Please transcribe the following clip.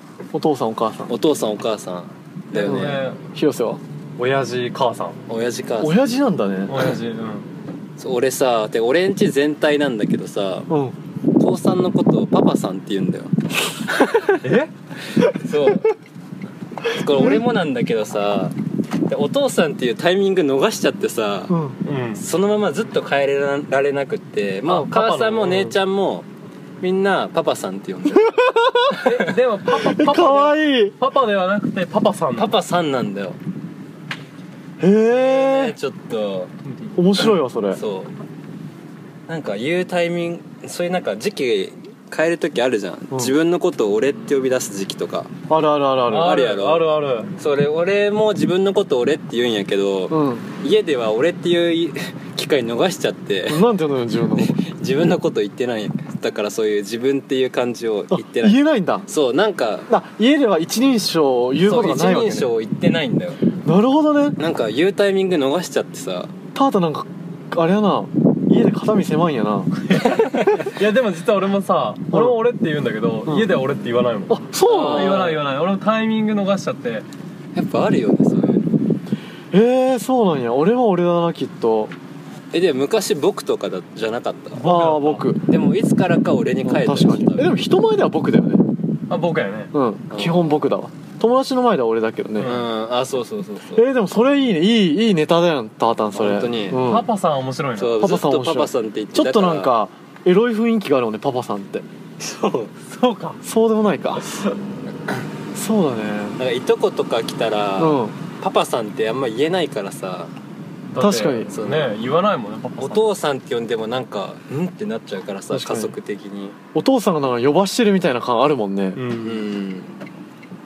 お父さんお母さんお父さんお母さんだよねね広瀬は親父母さん親父母さん親父なんだね親父うんそう俺さて俺んち全体なんだけどさうん高3のことをパパさんって言うんだよえそうこれ俺もなんだけどさでお父さんっていうタイミング逃しちゃってさ、うんうんそのままずっと帰れらられなくってまああお母さんもパパなの姉ちゃんもみんなパパさんって呼んでるえでもパパパパかわいいいパパではなくてパパさんなパのパさんなんだよへでえちょっと面白いわそれそうなんか言うタイミングそういうなんか時期変える時あるじゃん、うん自分のことを俺って呼び出す時期とかあるあるあるあるあるやろあるあるそれ俺も自分のことを俺って言うんやけど、うん家では俺っていう 機会逃しちゃってなんて言うのよ自分のこと 自分のこと言ってないだからそういう自分っていう感じをあ言ってない言えないんだそうなんかあ家では一人称を言うことがないわけ、そう一人ね、称を言ってないんだよなるほどねなんか言うタイミング逃しちゃってさタータなんかあれやな家で肩身狭いんやないやでも実は俺もさ俺も俺って言うんだけど、うん家では俺って言わないもんあそうなのあ言わない言わない俺もタイミング逃しちゃってやっぱあるよねそういうのえー、そうなんや俺は俺だなきっとえでも昔僕とかだじゃなかったああ僕でもいつからか俺に帰ったり確かにえでも人前では僕だよねあ僕やねうん基本僕だわ友達の前では俺だけどね、うんあそうそうそうそうえー、でもそれいいねいいいいネタだよタータンそれ本当にうんパパさん面白いなそうパパさんず面っと白いパパさんって言ってちょっとなんだらかエロい雰囲気があるもんねパパさんってそうそうかそうでもない かそうだねなんかいとことか来たら、うんパパさんってあんま言えないからだっさて確かにそうね言わないもんねパパさんお父さんって呼んでもなんか「ん?」ってなっちゃうからさ確か家に族的にお父さんがなんか呼ばしてるみたいな感あるもんね、うんうん